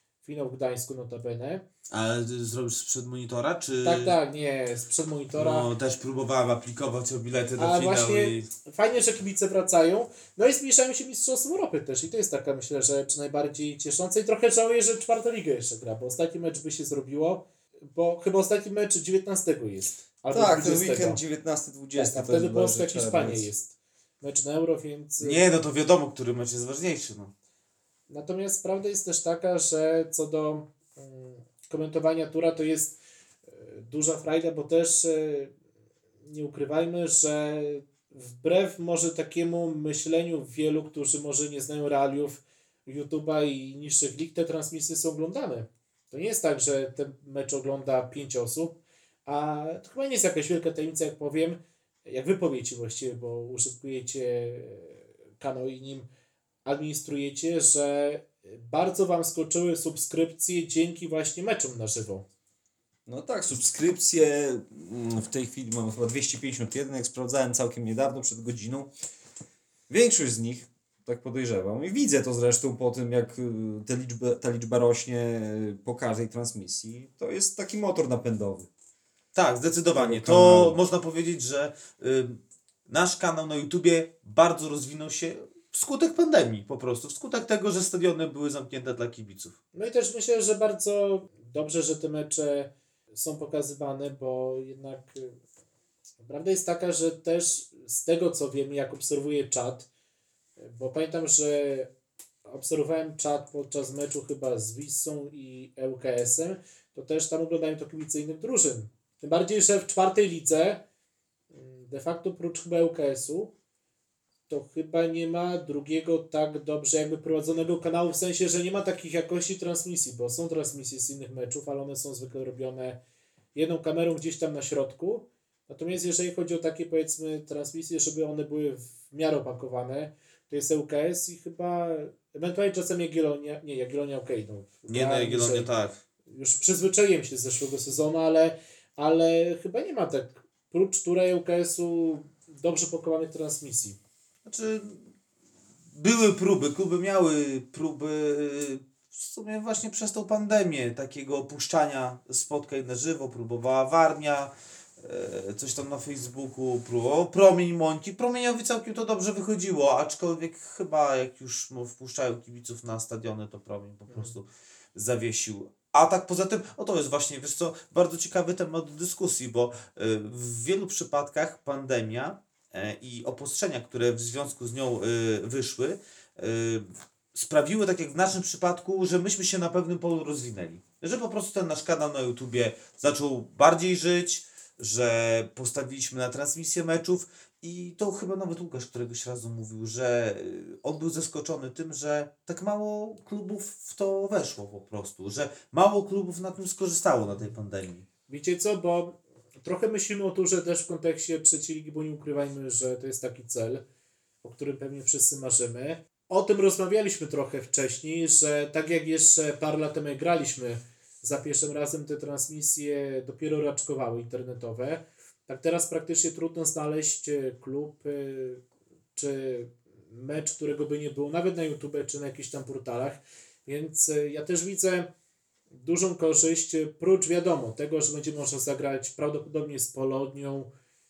Finał w Gdańsku notabene. Ale zrobisz sprzed monitora, czy... Tak, tak, nie, sprzed monitora. No, też próbowałem aplikować o bilety do A finału właśnie i... fajnie, że kibice wracają. No i zbliżają się Mistrzostwa Europy też i to jest taka myślę, że czy najbardziej ciesząca i trochę żałuję, że czwarta liga jeszcze gra, bo ostatni mecz by się zrobiło, bo chyba ostatni mecz 19 jest. Albo tak, 20. ten weekend 19-20. Tak, a wtedy Polska bardzo Hiszpania jest. Mecz na Euro, więc... Nie, no to wiadomo, który mecz jest ważniejszy, no. Natomiast prawda jest też taka, że co do mm, komentowania tura to jest e, duża frajda, bo też e, nie ukrywajmy, że wbrew może takiemu myśleniu wielu, którzy może nie znają realiów YouTube'a i niższych lig, te transmisje są oglądane. To nie jest tak, że ten mecz ogląda pięć osób, a to chyba nie jest jakaś wielka tajemnica, jak powiem, jak wy powiecie właściwie, bo użytkujecie e, kanał i nim administrujecie, że bardzo Wam skoczyły subskrypcje dzięki właśnie meczom na żywo. No tak, subskrypcje mm, w tej chwili mamy chyba 251, jak sprawdzałem całkiem niedawno, przed godziną. Większość z nich, tak podejrzewam, i widzę to zresztą po tym, jak y, te liczby, ta liczba rośnie y, po każdej transmisji, to jest taki motor napędowy. Tak, zdecydowanie. To można powiedzieć, że y, nasz kanał na YouTubie bardzo rozwinął się wskutek pandemii po prostu, wskutek tego, że stadiony były zamknięte dla kibiców. No i też myślę, że bardzo dobrze, że te mecze są pokazywane, bo jednak y, prawda jest taka, że też z tego co wiem, jak obserwuję czat, bo pamiętam, że obserwowałem czat podczas meczu chyba z Wissą i ŁKS-em, to też tam oglądałem to kibice innych drużyn. Tym bardziej, że w czwartej lidze mm, de facto prócz chyba ŁKS-u to chyba nie ma drugiego tak dobrze jakby prowadzonego kanału, w sensie, że nie ma takich jakości transmisji, bo są transmisje z innych meczów, ale one są zwykle robione jedną kamerą gdzieś tam na środku. Natomiast jeżeli chodzi o takie powiedzmy transmisje, żeby one były w miarę opakowane, to jest ŁKS i chyba ewentualnie czasem Jagiellonia, nie Jagiellonia okej, no. Nie na Jagiellonie, niżej. tak. Już przyzwyczaiłem się z zeszłego sezonu, ale, ale chyba nie ma tak prócz tura ŁKS-u dobrze pakowanych transmisji. Znaczy, były próby, kluby miały próby w sumie właśnie przez tą pandemię takiego opuszczania spotkań na żywo. Próbowała Warmia, e, coś tam na Facebooku, próbował Promień Mońki. Promieniowi całkiem to dobrze wychodziło, aczkolwiek chyba jak już wpuszczają kibiców na stadiony, to Promień po prostu zawiesił. A tak poza tym, o to jest właśnie, wiesz co, bardzo ciekawy temat dyskusji, bo y, w wielu przypadkach pandemia e, i obostrzenia, które w związku z nią y, wyszły, y, sprawiły, tak jak w naszym przypadku, że myśmy się na pewnym polu rozwinęli. Że po prostu ten nasz kanał na YouTubie zaczął bardziej żyć, że postawiliśmy na transmisję meczów i to chyba nawet Łukasz któregoś razu mówił, że y, on był zaskoczony tym, że tak mało klubów w to weszło po prostu, że mało klubów na tym skorzystało na tej pandemii. Wiecie co, bo trochę myślimy o turze też w kontekście trzeciej ligi, bo nie ukrywajmy, że to jest taki cel, o którym pewnie wszyscy marzymy. O tym rozmawialiśmy trochę wcześniej, że tak jak jeszcze parę lat temu graliśmy za pierwszym razem te transmisje dopiero raczkowały internetowe, tak teraz praktycznie trudno znaleźć e, klub e, czy mecz, którego by nie było, nawet na YouTube czy na jakichś tam portalach. Więc e, ja też widzę dużą korzyść, prócz wiadomo tego, że będzie można zagrać prawdopodobnie z Polonią,